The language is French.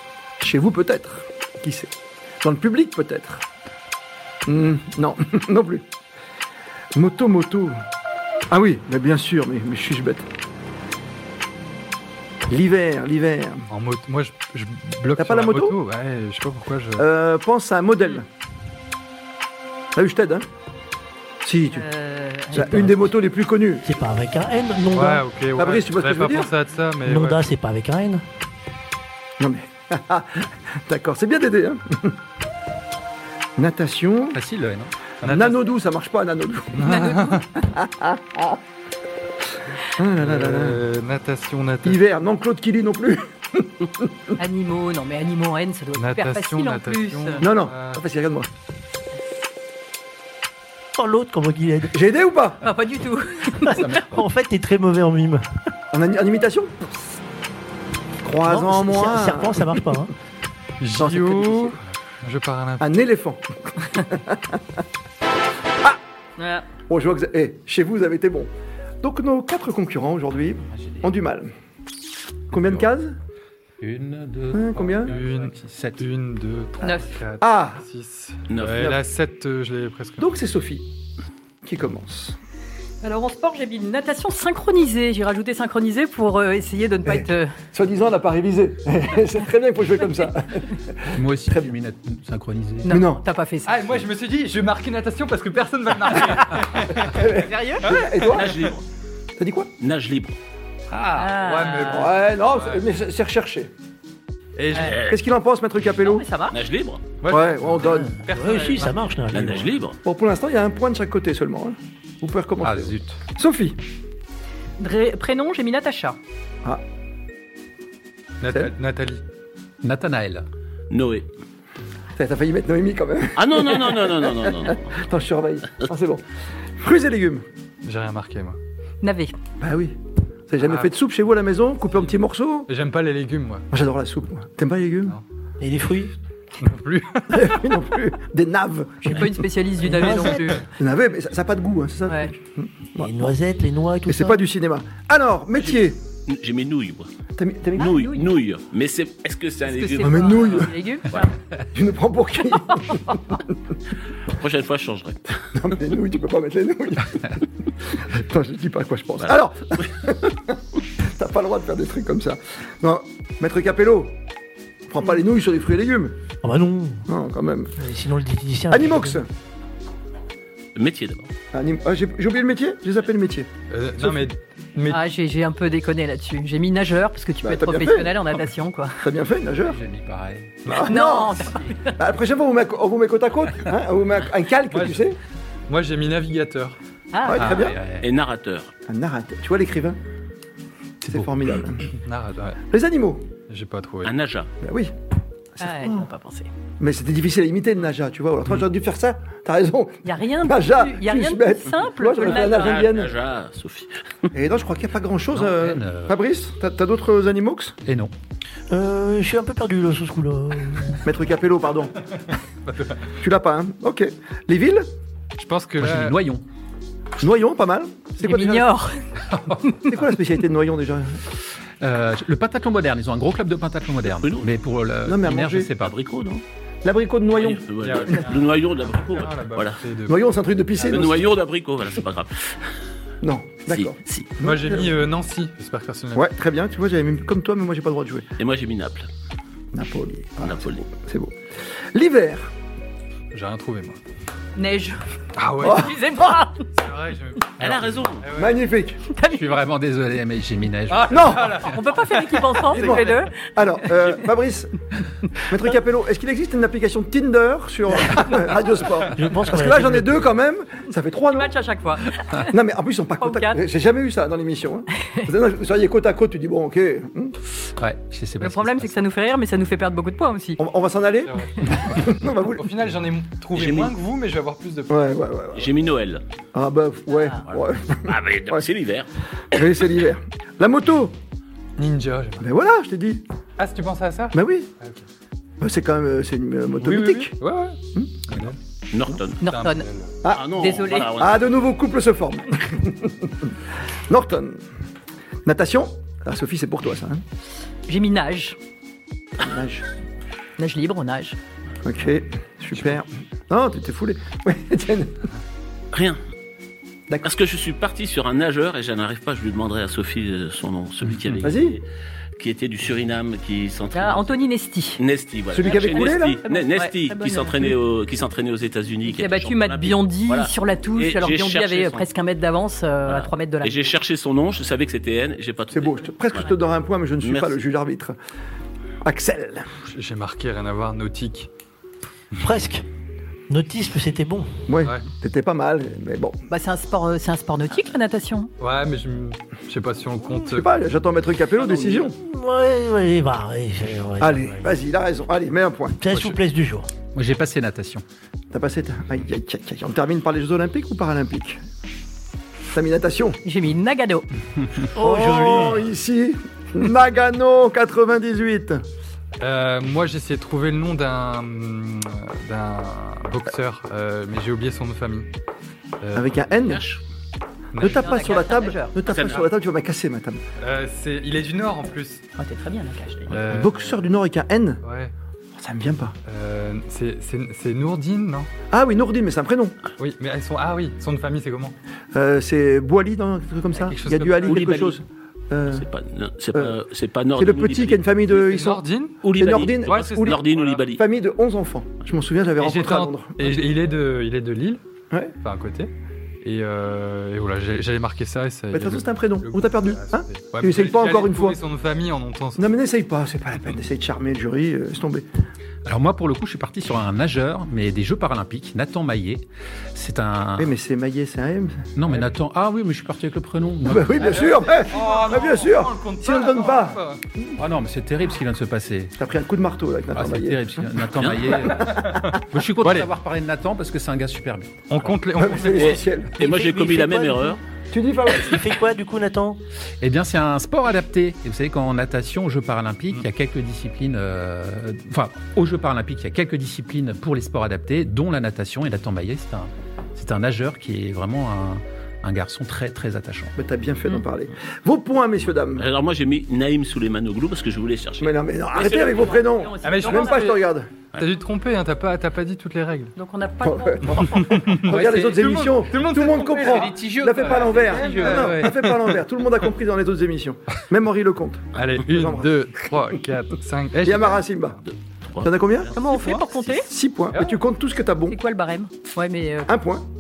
Chez vous, peut-être. Qui sait Dans le public, peut-être. Hmm, non, non plus. Moto, moto. Ah oui, mais bien sûr, mais, mais je suis bête. L'hiver, l'hiver. En moto. Moi je, je bloque. T'as pas sur la moto Ouais, je sais pas pourquoi je. Euh, pense à un modèle. Ah oui, je t'aide, hein Si, tu... Euh, c'est une des motos les plus connues. C'est pas avec un N, Ouais, Nonda. ok, ouais. Fabrice, tu vois ce que J'avais je pas veux dire pensé à de ça, mais. Nonda, ouais. c'est pas avec un N. Non mais. D'accord, c'est bien d'aider. Hein Natation. Facile, le N. hein. Nanodou, ça marche pas, Nanodou. Ah là là là là. Euh, Natation, natation. Hiver, non, Claude Killy non plus. animaux, non mais animaux en haine, ça doit être super Natation, facile en plus. natation. Non, non, Euh. Ah. pas facile, regarde-moi. Oh, l'autre, comment il aide. J'ai aidé ou pas Ah, pas du tout. en fait, t'es très mauvais en mime. en, ani- en imitation Trois ans Non, en c'est- c'est- moins. euh, Serpent, ça marche pas. Hein. Non, c'est très difficile. JO. Je pars à l'imp- Un éléphant. Voilà. Bon, je vois que vous- eh, chez vous, vous avez été bon. Donc nos quatre concurrents aujourd'hui Ah, ont du mal. Combien de cases Une, deux, Hein, trois, combien quatre, Une, cinq, six, sept. Une, deux, trois, Neuf. quatre, Ah six. Neuf. Ouais, Neuf. la 7, je l'ai presque. Donc c'est Sophie qui commence. Alors en sport, j'ai mis une natation synchronisée. J'ai rajouté synchronisée pour euh, essayer de ne pas Eh. être. euh, Soi-disant, elle n'a pas révisé. c'est très bien qu'il faut jouer comme ça. Moi aussi, très bien. synchronisé. Non, Mais non. t'as pas fait ça. Ah, moi je me suis dit, je marque natation parce que personne va me marquer. sérieux Et toi Nage libre. T'as dit quoi Nage libre. Ah. ouais, mais bon. Ouais, non, c'est- mais c'est c'est recherché. Et je- Qu'est-ce qu'il en pense, Maître Non, Capello Ah, mais ça va. Eh, Nage libre. Ouais, Ouais, on donne. personne Ouais, va si, me ça marche. Nage La libre. nage libre. Bon, pour l'instant, il y a un point de chaque côté seulement. hein. Vous pouvez Ah recommencer. zut. Sophie, Dré- Prénom, j'ai mis Natacha. Nata- Nathalie. Nathanaël. Noé. t'as t'as failli mettre Noémie quand même. Ah non, non, non, non, non, non, non, non, non. Attends, je surveille. Ah, c'est bon. Fruits et légumes. J'ai rien marqué, moi. Navé. Bah oui. Vous avez jamais Ah. fait de soupe chez vous à la maison Coupé en petits morceaux J'aime pas les légumes, moi. Moi, J'adore la soupe. moi. T'aimes pas les légumes Et les fruits Non plus. Oui, non plus. Des naves. Je suis pas une spécialiste du Ah, navet non plus. Des naves, mais ça n'a pas de goût, hein, c'est ça Ouais. Les noisettes, les noix et tout Et ça. c'est pas du cinéma. Alors, métier. J'ai mes nouilles, moi. T'as mis, t'as mis- Nouilles, Ah, nouilles. nouilles. Mais c'est. Est-ce que c'est un Est-ce que légume c'est mais pas nouilles. un légume Tu nous prends pour qui Non, La prochaine fois, je changerai. mais les nouilles, tu peux pas mettre les nouilles. Attends, je dis pas à quoi je pense. Voilà. Alors T'as pas le droit de faire des trucs comme ça. Non, Maître Capello, prends pas les nouilles sur les fruits et légumes. Ah bah non. Non, quand même. Mais Sinon, le diététicien. Animox Métier d'abord. Anim- ah, J'ai j'ai oublié le métier Je les appelle métier. Euh, non, mais. mais Ah, j'ai j'ai un peu déconné là-dessus. J'ai mis nageur parce que tu Bah, peux être t'as bien professionnel en natation, quoi. T'as bien fait, nageur J'ai mis pareil. Ah, Non, Bah, La prochaine fois, on vous met, on vous met côte à côte. hein, on vous met un calque, Ouais, tu je- sais. Moi, j'ai mis navigateur. Ah, Ouais, très bien. ouais, ouais. Et narrateur. Un narrateur. Tu vois l'écrivain C'est beau. formidable. Narrateur, Ah, ouais. Les animaux J'ai pas trouvé. Un naja. Bah oui. ah, ouais, j'aurais pas pensé. mais c'était difficile à imiter le Naja, tu vois. Alors, toi, j'aurais dû faire ça, t'as raison. Il n'y a rien de, Naja, plus, y a Bah, tu rien es de bête. plus simple Moi, que le j'aurais fait un naja. naja. Indienne. Naja, Sophie. Et non, je crois qu'il n'y a pas grand chose. Non, N, euh. Fabrice, t'as t'as d'autres animaux Et Eh non. Euh, je suis un peu perdu là, sur ce coup-là. Maître Capello, pardon. tu l'as pas, hein Ok. Les villes Je pense que Moi, j'ai là, mis noyon. Noyon, pas mal. C'est Il quoi, déjà- m'ignore. c'est quoi la spécialité de Noyon déjà Euh, le pentathlon moderne, ils ont un gros club de pentathlon moderne. Bruno. Mais pour le Non, mais à binaire, je manger. sais pas. Abricot, non L'abricot de Noyon. Ouais, Le le noyau d'abricot. Ah, ouais. là-bas, Voilà. c'est de- Noyon, c'est un truc de piscine. Le aussi. noyau d'abricot, voilà, c'est pas grave. Non, Si, d'accord. si. Moi j'ai mis euh, Nancy, j'espère que personne l'a Ouais, très bien. Tu vois, j'avais mis comme toi, mais moi, j'ai pas le droit de jouer. Et moi, j'ai mis Naples. Napoli. Ah, Napoli. c'est beau. L'hiver. mis. J'ai rien trouvé moi. Neige. Ah Oh. ouais, Excusez-moi. c'est vrai, je... Elle a raison. Magnifique. Je suis vraiment désolé, mais j'ai mis neige. Ah, Non On peut pas faire équipe ensemble, Dis-moi. fais-le. Alors, euh, Fabrice, Maître Capello, est-ce qu'il existe une application Tinder sur euh, Radio Sport Je pense Parce qu'on que a là, j'en ai deux quand même. Ça fait trois noms. Match à chaque fois. Non, mais en plus, ils sont pas Trois ou côte à quatre. côte. J'ai jamais eu ça dans l'émission. hein. Vous savez, Vous seriez côte à côte, tu dis bon, ok. hmm, Ouais, je sais pas Le ce problème, qui c'est se que ça nous fait rire, mais ça nous fait perdre beaucoup de points aussi. On, on va s'en aller Non, bah vous. Au final j'en ai trouvé J'ai mis- moins que vous, mais je vais avoir plus de points. Ouais, ouais, ouais. ouais. J'ai mis Noël. Ah, bah, ouais. ouais. Ah, mais non, Ouais. c'est l'hiver. Oui, c'est l'hiver. La moto Ninja, j'ai marqué. Ben voilà, je t'ai dit. Ah, si tu pensais à ça Ben oui. Ah, ok. Ben, c'est quand même euh, c'est une euh, moto Oui, oui, mythique. oui. Ouais, ouais. Norton. Norton. Ah, non. Désolé. voilà, voilà. Ah, de nouveaux couples se forment. Norton. Natation. Ah, Sophie, c'est pour toi, ça. hein. J'ai mis nage. Nage. Nage libre, on nage. Ok, super. Non, tu t'es foulé. Ouais, Étienne. Ah, Rien. D'accord. Parce que je suis parti sur un nageur et je n'arrive pas, je lui demanderai à Sophie euh, son nom, celui qui avait. Vas-y. Qui était du Suriname, qui s'entraînait. Ah, Anthony Nesti. Nesty, voilà. Celui qui avait Chez coulé, là Nesty, Très bon, Ne- ouais, Nesty, très qui bonne, s'entraînait aux, qui s'entraînait aux États-Unis. Qui a était battu champion Matt olympique. Biondi Voilà. sur la touche, Et alors j'ai Biondi cherché avait son- presque un mètre d'avance euh, Voilà. à 3 mètres de la Et j'ai cherché son nom, je savais que c'était N, j'ai pas trouvé. C'est beau. je te- presque je te donnerai un point, mais je ne suis Merci. pas le juge arbitre. Axel. J'ai marqué rien à voir, nautique. presque. Nautisme, c'était bon. Ouais, Ouais. t'étais pas mal, mais bon. Bah, c'est un sport, euh, c'est un sport nautique la natation. Ouais, mais je je sais pas si on le compte. Je sais pas, j'attends Maître Capello, décision. Ouais, ouais, bah, ouais, ouais, ouais, Allez, ouais. vas-y, il a raison. Allez, mets un point. C'est la souplesse du jour. passe. Moi, j'ai passé natation. T'as passé ta... aïe, aïe, aïe, aïe. On termine par les Jeux Olympiques ou Paralympiques T'as mis natation J'ai mis Nagano. Oh, joli. ici, Nagano 98. Euh, moi, j'ai essayé de trouver le nom d'un d'un boxeur, euh, mais j'ai oublié son nom de famille. Euh, Avec un N Ne tape pas sur la table. Ne tape pas Nagano. sur la table, tu vas me casser ma table. euh, c'est- il est du Nord en plus. Oh, t'es très bien Nakash. Euh, Boxeur du Nord avec un N Ouais. Ça me vient pas. Euh, c'est- c'est c'est Nourdine, non Ah oui, Nourdine, mais c'est un prénom. Oui, mais elles sont. Ah oui, son nom de famille, c'est comment Euh, c'est Boali, non un truc comme ça Quelque chose Il y a du comme Ali, ça. quelque Oulibali. chose. Euh, C'est pas, non, c'est Euh, pas, c'est pas Nord. c'est le petit qui a une famille de. Ils sont Nourdine c'est Nordine. Ouais, c'est Ouli- Nordine. Nordine ou Voilà. Libali. famille de 11 enfants. Je m'en souviens, j'avais Et j'étais rencontré à en- Londres. et j- il est de, il est de Lille. Ouais. Enfin, à côté. Et, euh, et voilà, j'ai- j'avais marqué ça. Et ça Mais Bah, de toute façon, c'est un prénom. le- On t'a perdu. Ah, Hein c'était- Tu mais essayes j'ai- pas j'ai encore allé une fois. trouver son nom de famille en entendant ça. non, mais n'essaye pas, c'est pas la peine d'essayer de charmer le jury, euh, c'est tombé. Alors moi, pour le coup, je suis parti sur un nageur, mais des Jeux paralympiques, Nathan Maillet. C'est un... Oui, Eh, mais c'est Maillet, c'est un M. Non, mais Nathan... Ah oui, mais je suis parti avec le prénom. Ah Bah oui, bien sûr ouais. Bah, Oh, bien sûr Si on le donne pas Ah non, mais c'est terrible ce qui vient de se passer. T'as pris un coup de marteau là avec Nathan Ah, c'est Maillet. terrible, parce que Nathan Maillet... euh, Je suis content Bon, allez. d'avoir parlé de Nathan, parce que c'est un gars super bien. On compte les. on Ouais, compte mais les- c'est l'essentiel. Et moi, Il j'ai fait- commis il la fait même quoi, erreur. Tu dis, Fabrice Il fait quoi du coup, Nathan Eh bien, c'est un sport adapté. Et vous savez qu'en natation, aux Jeux paralympiques, il y a quelques disciplines. euh, enfin, aux Jeux paralympiques, il y a quelques disciplines pour les sports adaptés, dont la natation. Et Nathan Maillet, c'est un, c'est un nageur qui est vraiment un, un garçon très, très attachant. Bah, T'as bien fait d'en parler. Vos points, messieurs, dames. Alors moi, j'ai mis Naïm Souleymanoglou parce que je voulais chercher. Mais non, mais non, arrêtez avec vos prénoms Ah, mais je Je suis même pas, je te regarde. T'as dû te tromper, hein, t'as pas, t'as pas dit toutes les règles. Donc on n'a pas. Bon, le ouais. temps. Regarde les c'est- autres tout le émissions. Tout le monde, comprend. c'est litigieux, Ne fais quoi. pas à l'envers. C'est Non, litigieux, non, ouais. ne fais pas à l'envers. Tout le monde a compris dans les autres émissions. Même Henri Lecomte. Allez, J'en 1, prends. 2, 3, 4, 5. Et Amara Simba. trois. T'en as combien Comment on fait pour compter 6 points. Et tu comptes tout ce que t'as bon. C'est quoi le barème Ouais, mais euh, Un point.